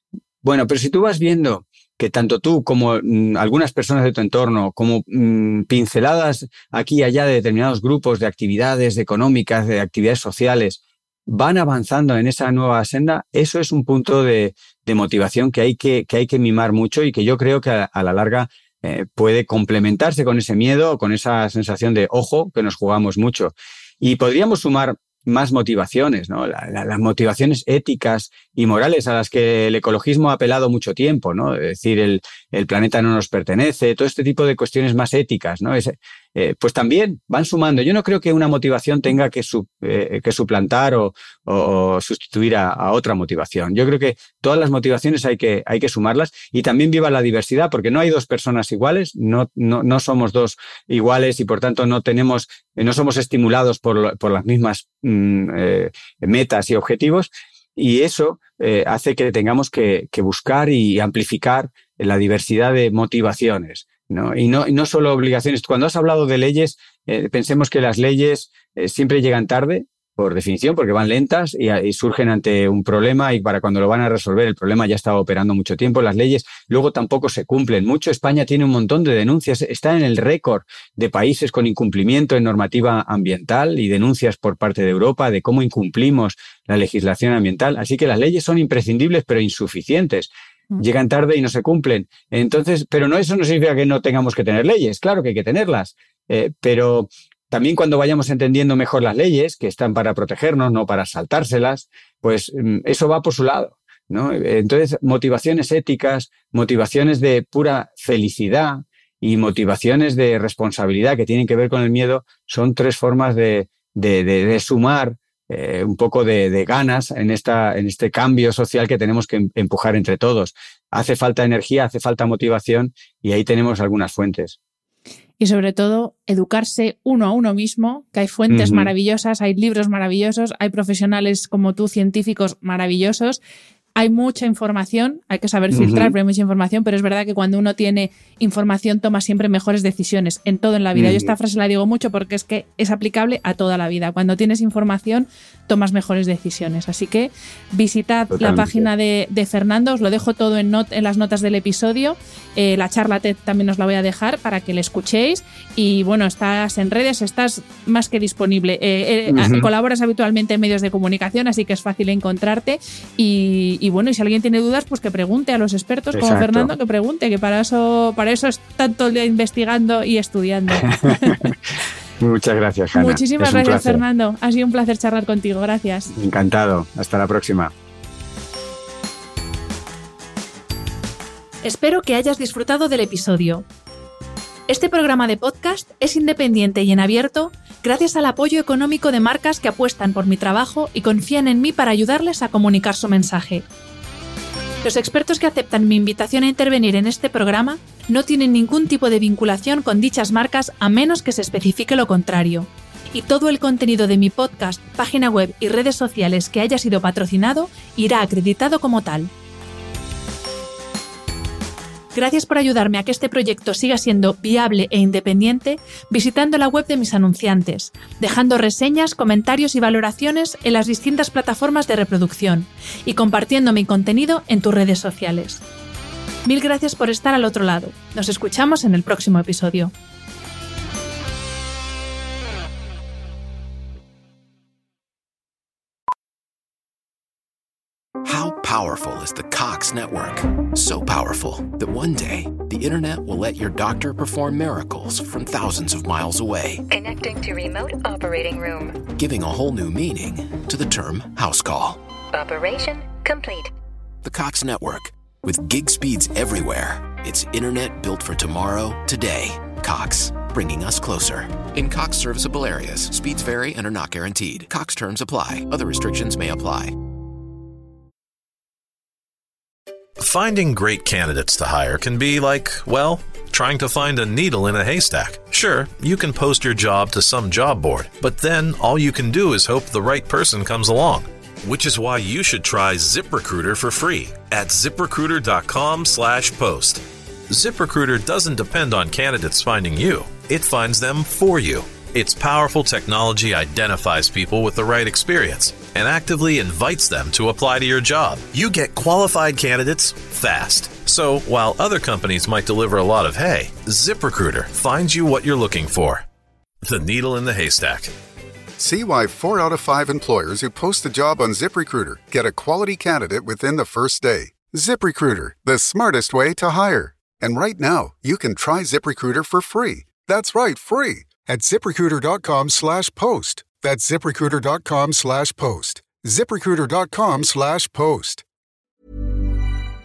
Bueno, pero si tú vas viendo que tanto tú como mm, algunas personas de tu entorno, como mm, pinceladas aquí y allá de determinados grupos de actividades económicas, de actividades sociales, van avanzando en esa nueva senda, eso es un punto de, motivación que hay que, hay que mimar mucho y que yo creo que a, la larga eh, puede complementarse con ese miedo, con esa sensación de ojo que nos jugamos mucho. Y podríamos sumar más motivaciones, ¿no? las motivaciones éticas y morales a las que el ecologismo ha apelado mucho tiempo, ¿no? Es decir, el, el planeta no nos pertenece, todo este tipo de cuestiones más éticas, ¿no? Eh, pues también van sumando. Yo no creo que una motivación tenga que, eh, suplantar o, sustituir a, otra motivación. Yo creo que todas las motivaciones hay que, sumarlas y también viva la diversidad, porque no hay dos personas iguales, no, somos dos iguales y por tanto no tenemos, no somos estimulados por, las mismas mm, eh, metas y objetivos. Y eso hace que tengamos que buscar y amplificar la diversidad de motivaciones. ¿No? Y, no, y no solo obligaciones. Cuando has hablado de leyes, eh, pensemos que las leyes eh, siempre llegan tarde, por definición, porque van lentas y, surgen ante un problema y para cuando lo van a resolver el problema ya estaba operando mucho tiempo. Las leyes luego tampoco se cumplen mucho. España tiene un montón de denuncias, está en el récord de países con incumplimiento en normativa ambiental y denuncias por parte de Europa de cómo incumplimos la legislación ambiental. Así que las leyes son imprescindibles pero insuficientes llegan tarde y no se cumplen. Entonces, pero no eso no significa que no tengamos que tener leyes, claro que hay que tenerlas, Eh, pero también cuando vayamos entendiendo mejor las leyes, que están para protegernos, no para saltárselas, pues mm, eso va por su lado. ¿no? Entonces, motivaciones éticas, motivaciones de pura felicidad y motivaciones de responsabilidad que tienen que ver con el miedo son tres formas de, de, sumar eh, un poco de, ganas en, esta, en este cambio social que tenemos que em, empujar entre todos. Hace falta energía, hace falta motivación y ahí tenemos algunas fuentes y sobre todo educarse uno a uno mismo, que hay fuentes maravillosas, hay libros maravillosos, hay profesionales como tú, científicos maravillosos hay mucha información, hay que saber filtrar, pero hay mucha información, pero es verdad que cuando uno tiene información toma siempre mejores decisiones en todo en la vida. Yo esta frase la digo mucho porque es que es aplicable a toda la vida. Cuando tienes información tomas mejores decisiones. Así que visitad la página de, Fernando, os lo dejo todo en, en las notas del episodio. Eh, la charla TED también os la voy a dejar para que le escuchéis. Y bueno, estás en redes, estás más que disponible. Eh, eh, colaboras habitualmente en medios de comunicación, así que es fácil encontrarte. y y bueno, y si alguien tiene dudas, pues que pregunte a los expertos como Fernando, que pregunte, que para eso, para eso es tanto investigando y estudiando. Muchas gracias, Hanna. Muchísimas gracias, Fernando. Ha sido un placer charlar contigo. Gracias. Encantado. Hasta la próxima. Espero que hayas disfrutado del episodio. Este programa de podcast es independiente y en abierto gracias al apoyo económico de marcas que apuestan por mi trabajo y confían en mí para ayudarles a comunicar su mensaje. Los expertos que aceptan mi invitación a intervenir en este programa no tienen ningún tipo de vinculación con dichas marcas a menos que se especifique lo contrario. Y todo el contenido de mi podcast, página web y redes sociales que haya sido patrocinado irá acreditado como tal. Gracias por ayudarme a que este proyecto siga siendo viable e independiente visitando la web de mis anunciantes, dejando reseñas, comentarios y valoraciones en las distintas plataformas de reproducción y compartiendo mi contenido en tus redes sociales. Mil gracias por estar al otro lado. Nos escuchamos en el próximo episodio. Powerful is the Cox network? So powerful that one day the internet will let your doctor perform miracles from thousands of miles away. Connecting to remote operating room. Giving a whole new meaning to the term house call. Operation complete. The Cox network. With gig speeds everywhere, it's internet built for tomorrow, today. Cox, bringing us closer. In Cox serviceable areas, speeds vary and are not guaranteed. Cox terms apply, other restrictions may apply. Finding great candidates to hire can be like, well, trying to find a needle in a haystack. Sure, you can post your job to some job board, but then all you can do is hope the right person comes along. Which is why you should try ZipRecruiter for free at ziprecruiter.com/post. ZipRecruiter doesn't depend on candidates finding you. It finds them for you. Its powerful technology identifies people with the right experience and actively invites them to apply to your job. You get qualified candidates fast. So, while other companies might deliver a lot of hay, ZipRecruiter finds you what you're looking for. The needle in the haystack. See why 4 out of 5 employers who post a job on ZipRecruiter get a quality candidate within the first day. ZipRecruiter, the smartest way to hire. And right now, you can try ZipRecruiter for free. That's right, free at ziprecruiter.com slash post. That's ziprecruiter.com slash post. ziprecruiter.com slash post.